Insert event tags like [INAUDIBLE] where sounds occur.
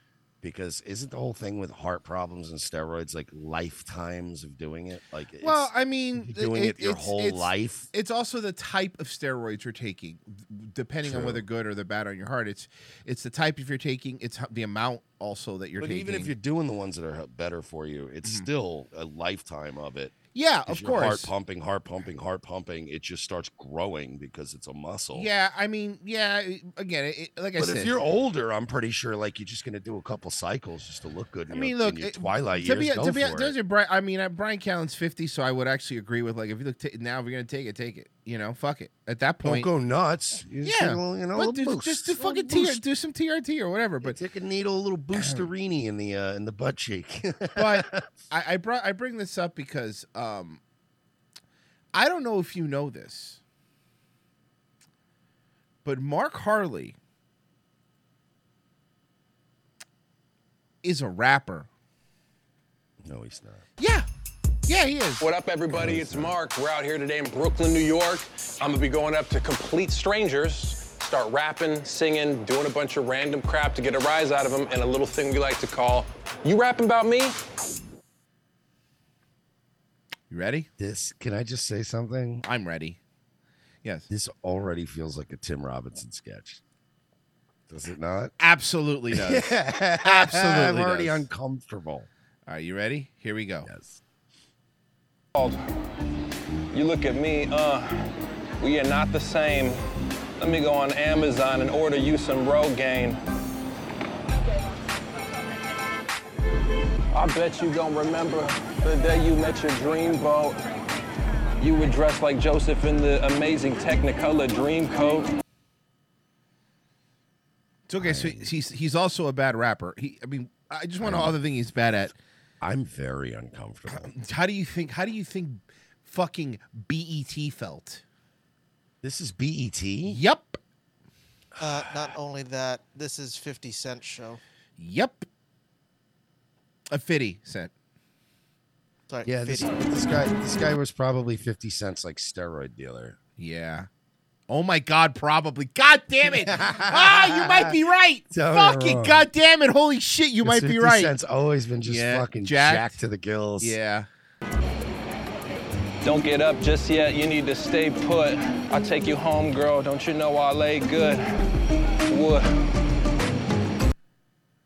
Because isn't the whole thing with heart problems and steroids like lifetimes of doing it? Like, it's, well, I mean, you're doing it your whole life. It's also the type of steroids you're taking, depending on True. whether good or the bad on your heart. It's it's the type if you're taking. It's h- the amount also that you're but taking. even if you're doing the ones that are better for you, it's still a lifetime of it. Yeah, 'Cause of your Heart course. pumping, heart pumping, heart pumping. It just starts growing because it's a muscle. yeah, I mean, yeah. it- Again, it, it- like I but said, if you're older, I'm pretty sure like you're just gonna do a couple cycles just to look good. In I mean, your, look, in your it- twilight to years, be go to be for there's it. your Brian. I mean, uh, Brian Callen's fifty, so I would actually agree with like if you look t- now, if you're gonna take it, take it. You know, fuck it. At that Don't point, go nuts. You just yeah, get a little, you know, a but little do- boost. just do A little fucking TR, boost. do some TRT or whatever. But take a needle, a little boosterini in the uh, in the butt cheek. [LAUGHS] but I, I brought I bring this up because um, I don't know if you know this, but Mark Harley is a rapper. no, he's not. Yeah. Yeah, he is. What up, everybody? It's Mark. We're out here today in Brooklyn, New York. I'm gonna be going up to complete strangers, start rapping, singing, doing a bunch of random crap to get a rise out of them, and a little thing we like to call, "You rapping about me?" Ah, You ready? This can I just say something? I'm ready. Yes. This already feels like a Tim Robinson sketch. Does it not? Absolutely does. [LAUGHS] Absolutely. I'm already does. uncomfortable. All right, you ready? Here we go. Yes. You look at me, uh, we are not the same. Let me go on Amazon and order you some Rogaine. I bet you don't remember the day you met your dream boat. You were dressed like Joseph in the amazing Technicolor dream coat. It's okay. So he's he's also a bad rapper. He, I mean, [CLEARS THROAT] I just want to other thing he's bad at. I'm very uncomfortable. How do you think? How do you think? Fucking BET felt. This is E BET. Yep. Uh, not only that, this is 50 Cent show. Yep. A fifty cent. Sorry, Yeah, this, 50. this guy this guy was probably 50 cents like steroid dealer. Yeah. Oh my God! Probably. God damn [LAUGHS] it! ah, you might be right. Tell me Fucking wrong. god damn it! Holy shit! You 'Cause might be 50 right. Cent's always been just Yeah, fucking jacked. jacked. to the gills. Yeah. Don't get up just yet. You need to stay put. I'll take you home, girl. Don't you know I lay good? Wood.